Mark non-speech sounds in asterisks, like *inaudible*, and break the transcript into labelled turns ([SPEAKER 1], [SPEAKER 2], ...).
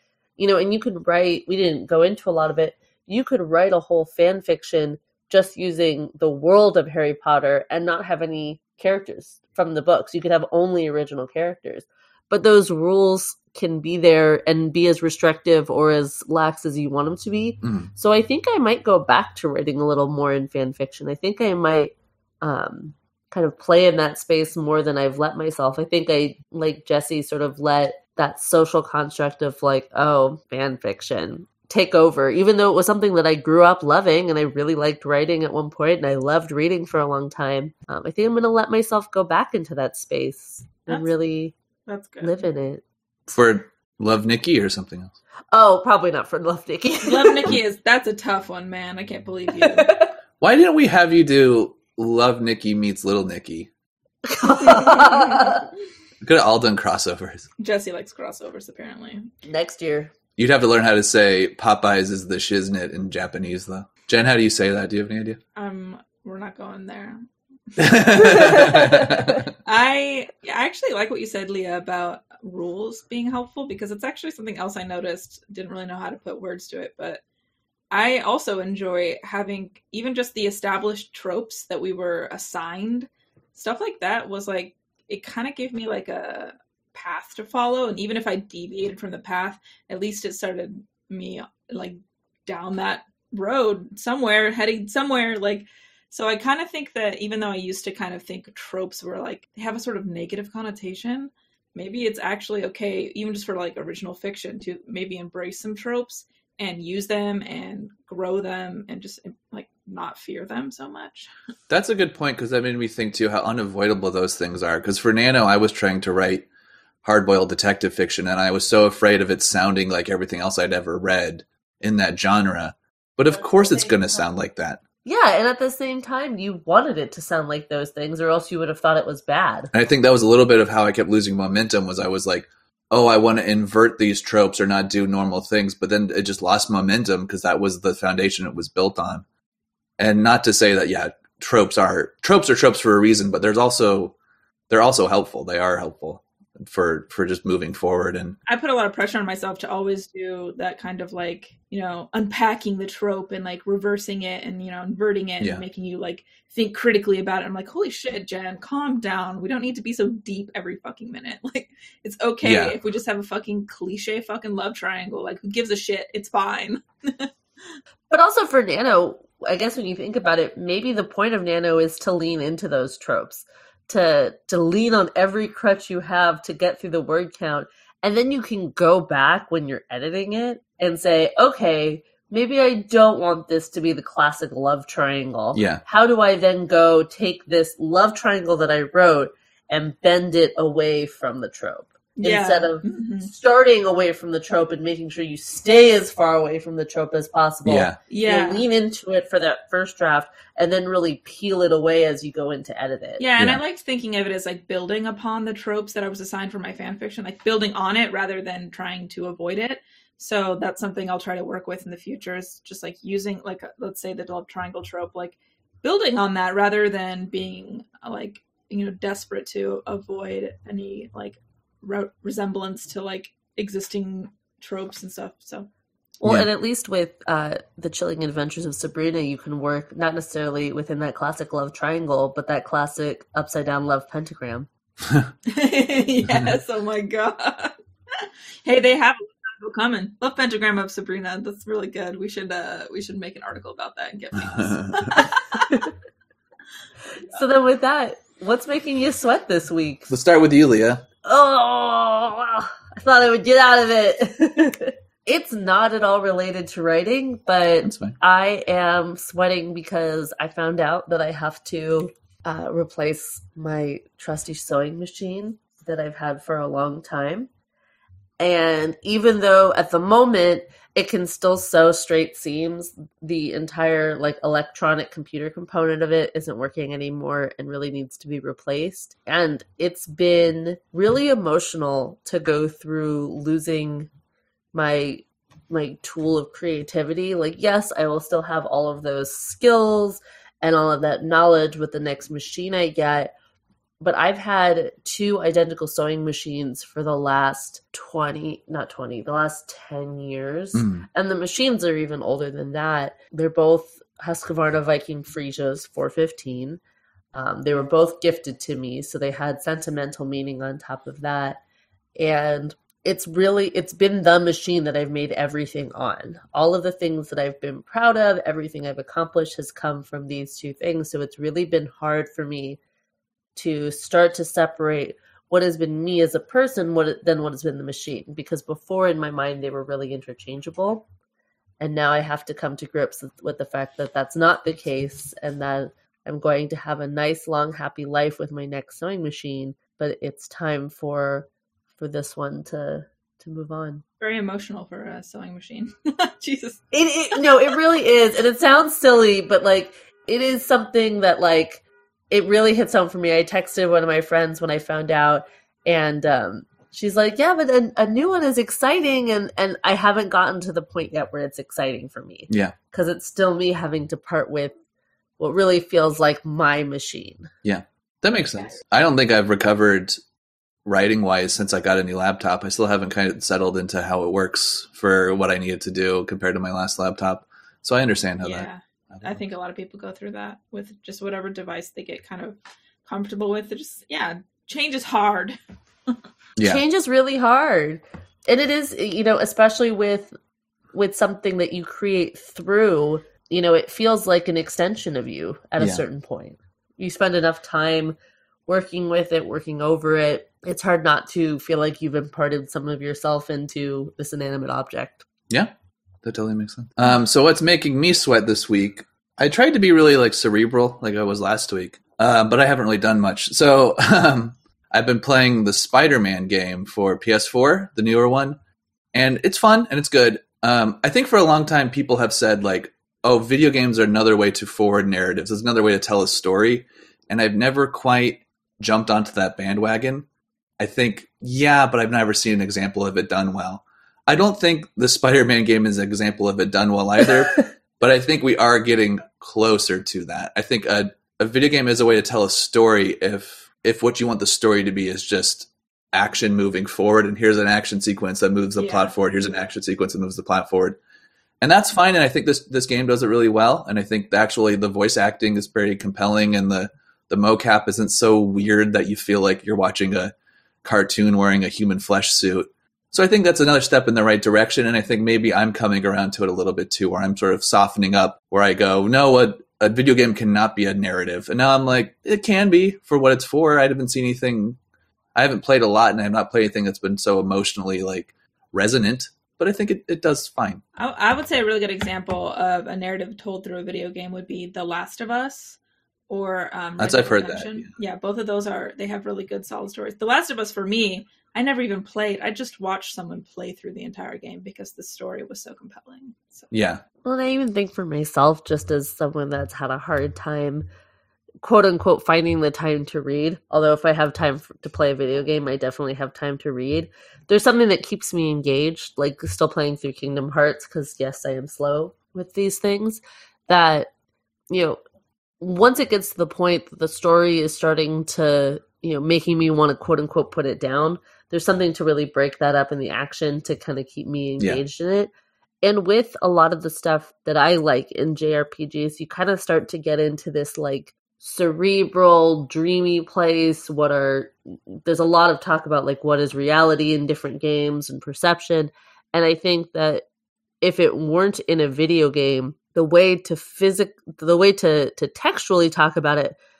[SPEAKER 1] you know, and you could write, we didn't go into a lot of it, you could write a whole fan fiction just using the world of Harry Potter and not have any characters from the books. You could have only original characters. But those rules can be there and be as restrictive or as lax as you want them to be.
[SPEAKER 2] Mm.
[SPEAKER 1] So I think I might go back to writing a little more in fan fiction. I think I might um, kind of play in that space more than I've let myself. I think I, like Jesse, sort of let that social construct of like, oh, fan fiction take over, even though it was something that I grew up loving and I really liked writing at one point and I loved reading for a long time. Um, I think I'm going to let myself go back into that space and really
[SPEAKER 3] That's good.
[SPEAKER 1] live in it.
[SPEAKER 2] For Love Nikki or something else.
[SPEAKER 1] Oh, probably not for Love Nikki. *laughs*
[SPEAKER 3] Love Nikki is that's a tough one, man. I can't believe you. *laughs*
[SPEAKER 2] Why didn't we have you do Love Nikki meets Little Nicky? *laughs* We could have all done crossovers.
[SPEAKER 3] Jesse likes crossovers, apparently.
[SPEAKER 1] Next year.
[SPEAKER 2] You'd have to learn how to say Popeyes is the shiznit in Japanese, though. Jen, how do you say that? Do you have any idea?
[SPEAKER 3] Um, we're not going there. *laughs* I I actually like what you said, Leah, about rules being helpful because it's actually something else I noticed. Didn't really know how to put words to it, but I also enjoy having even just the established tropes that we were assigned. Stuff like that was like it kind of gave me like a path to follow, and even if I deviated from the path, at least it started me like down that road somewhere, heading somewhere like so I kind of think that even though I used to kind of think tropes were like they have a sort of negative connotation, maybe it's actually okay, even just for like original fiction, to maybe embrace some tropes and use them and grow them and just like not fear them so much. *laughs*
[SPEAKER 2] That's a good point because that made me think too how unavoidable those things are. Because for Nano, I was trying to write hardboiled detective fiction, and I was so afraid of it sounding like everything else I'd ever read in that genre. But of
[SPEAKER 1] At
[SPEAKER 2] course, it's going to sound like that.
[SPEAKER 1] Yeah, and at the same time, you wanted it to sound like those things, or else you would have thought it was bad.
[SPEAKER 2] And I think that was a little bit of how I kept losing momentum. Was I was like, oh, I want to invert these tropes or not do normal things, but then it just lost momentum because that was the foundation it was built on. And not to say that yeah, tropes are tropes are tropes for a reason, but there's also they're also helpful. They are helpful for for just moving forward and
[SPEAKER 3] I put a lot of pressure on myself to always do that kind of like, you know, unpacking the trope and like reversing it and, you know, inverting it
[SPEAKER 2] Yeah.
[SPEAKER 3] and making you like think critically about it. I'm like, holy shit, Jen, calm down. We don't need to be so deep every fucking minute. *laughs* Like, it's okay
[SPEAKER 2] Yeah.
[SPEAKER 3] if we just have a fucking cliche fucking love triangle. Like, who gives a shit? It's fine. *laughs*
[SPEAKER 1] But also for Nano, I guess when you think about it, maybe the point of Nano is to lean into those tropes, to to lean on every crutch you have to get through the word count, and then you can go back when you're editing it and say, okay, maybe I don't want this to be the classic love triangle.
[SPEAKER 2] yeah.
[SPEAKER 1] How do I then go take this love triangle that I wrote and bend it away from the trope? Instead of
[SPEAKER 3] Mhm.
[SPEAKER 1] starting away from the trope and making sure you stay as far away from the trope as possible.
[SPEAKER 2] Yeah.
[SPEAKER 3] yeah.
[SPEAKER 1] You lean into it for that first draft and then really peel it away as you go into edit it.
[SPEAKER 3] Yeah, and
[SPEAKER 2] Yeah.
[SPEAKER 3] I liked thinking of it as like building upon the tropes that I was assigned for my fan fiction, like building on it rather than trying to avoid it. So that's something I'll try to work with in the future is just like using like let's say the love triangle trope, like building on that rather than being like you know desperate to avoid any like re- resemblance to like existing tropes and stuff. So
[SPEAKER 1] Well,
[SPEAKER 2] Yeah.
[SPEAKER 1] and at least with uh, the Chilling Adventures of Sabrina, you can work not necessarily within that classic love triangle, but that classic upside down love pentagram. *laughs* *laughs*
[SPEAKER 3] yes, oh my god. *laughs* hey, they have a article coming. Love pentagram of Sabrina. That's really good. We should uh we should make an article about that and get famous.
[SPEAKER 1] So then, with that, what's making you sweat this week?
[SPEAKER 2] Let's start with you, Leah.
[SPEAKER 1] Oh, I thought I would get out of it. *laughs* it's not at all related to writing, but I am sweating because I found out that I have to uh, replace my trusty sewing machine that I've had for a long time. And even though at the moment it can still sew straight seams, the entire like electronic computer component of it isn't working anymore and really needs to be replaced. And it's been really emotional to go through losing my my tool of creativity. Like yes, I will still have all of those skills and all of that knowledge with the next machine I get, but I've had two identical sewing machines for the last 20, not 20, the last 10 years.
[SPEAKER 2] Mm.
[SPEAKER 1] And the machines are even older than that. They're both Husqvarna Viking Freesias 415. Um, they were both gifted to me, so they had sentimental meaning on top of that. And it's really it's been the machine that I've made everything on. All of the things that I've been proud of, everything I've accomplished has come from these two things. So it's really been hard for me to start to separate what has been me as a person what than what has been the machine. Because before in my mind they were really interchangeable. And now i have to come to grips with, with the fact that that's not the case and that i'm going to have a nice long happy life with my next sewing machine. But it's time for for this one to to move on.
[SPEAKER 3] Very emotional for a sewing machine. *laughs* Jesus.
[SPEAKER 1] it, it no it really is. And it sounds silly but like it is something that like it really hits home for me i texted one of my friends when i found out and um she's like yeah but a, a new one is exciting and and i haven't gotten to the point yet where it's exciting for me
[SPEAKER 2] Yeah.
[SPEAKER 1] because it's still me having to part with what really feels like my machine Yeah,
[SPEAKER 2] That makes sense. I don't think I've recovered writing wise since I got a new laptop. I still haven't kind of settled into how it works for what I needed to do compared to my last laptop. So I understand how
[SPEAKER 3] Yeah.
[SPEAKER 2] that.
[SPEAKER 3] I think a lot of people go through that with just whatever device they get kind of comfortable with. It just yeah, change is hard. *laughs*
[SPEAKER 2] Yeah.
[SPEAKER 1] change is really hard. And it is you know especially with with something that you create through you know it feels like an extension of you at a certain point. You spend enough time working with it working over it. It's hard not to feel like you've imparted some of yourself into this inanimate object.
[SPEAKER 2] Yeah, that totally makes sense. Um, so what's making me sweat this week? I tried to be really like cerebral, like I was last week, um, but I haven't really done much. So *laughs* um, I've been playing the Spider-Man game for PS4, the newer one, and it's fun and it's good. Um, I think for a long time people have said like, "Oh, video games are another way to forward narratives. It's another way to tell a story," and I've never quite jumped onto that bandwagon. I think, yeah, but I've never seen an example of it done well. I don't think the Spider-Man game is an example of it done well either, *laughs* but I think we are getting closer to that. I think a, a video game is a way to tell a story if if what you want the story to be is just action moving forward and here's an action sequence that moves the
[SPEAKER 3] Yeah.
[SPEAKER 2] plot forward, here's an action sequence that moves the plot forward. And that's fine and I think this this game does it really well and I think actually the voice acting is very compelling and the the mocap isn't so weird that you feel like you're watching a cartoon wearing a human flesh suit. So I think that's another step in the right direction, and I think maybe I'm coming around to it a little bit too, where I'm sort of softening up, where I go, no, a, a video game cannot be a narrative, and now I'm like, it can be for what it's for. I haven't seen anything, I haven't played a lot, and I have not played anything that's been so emotionally like resonant, but I think it, it does fine.
[SPEAKER 3] I, I would say a really good example of a narrative told through a video game would be The Last of Us or um,
[SPEAKER 2] That's-
[SPEAKER 3] Red
[SPEAKER 2] I've
[SPEAKER 3] Dead
[SPEAKER 2] heard that,
[SPEAKER 3] Redemption. Yeah, both of those are they have really good solid stories. The Last of Us for me, I never even played. I just watched someone play through the entire game because the story was so compelling. So
[SPEAKER 2] Yeah,
[SPEAKER 1] Well, I even think for myself, just as someone that's had a hard time, quote unquote, finding the time to read. Although, if I have time f to play a video game, I definitely have time to read. There's something that keeps me engaged, like still playing through Kingdom Hearts, because yes, I am slow with these things. That, you know, once it gets to the point that the story is starting to, you know, making me want to quote unquote put it down, there's something to really break that up in the action to kind of keep me
[SPEAKER 2] Yeah.
[SPEAKER 1] engaged in it and with a lot of the stuff that I like in JRPGs, you kind of start to get into this like cerebral, dreamy place. What are there's a lot of talk about like what is reality in different games and perception. And I think that if it weren't in a video game, the way to physic the way to to textually talk about it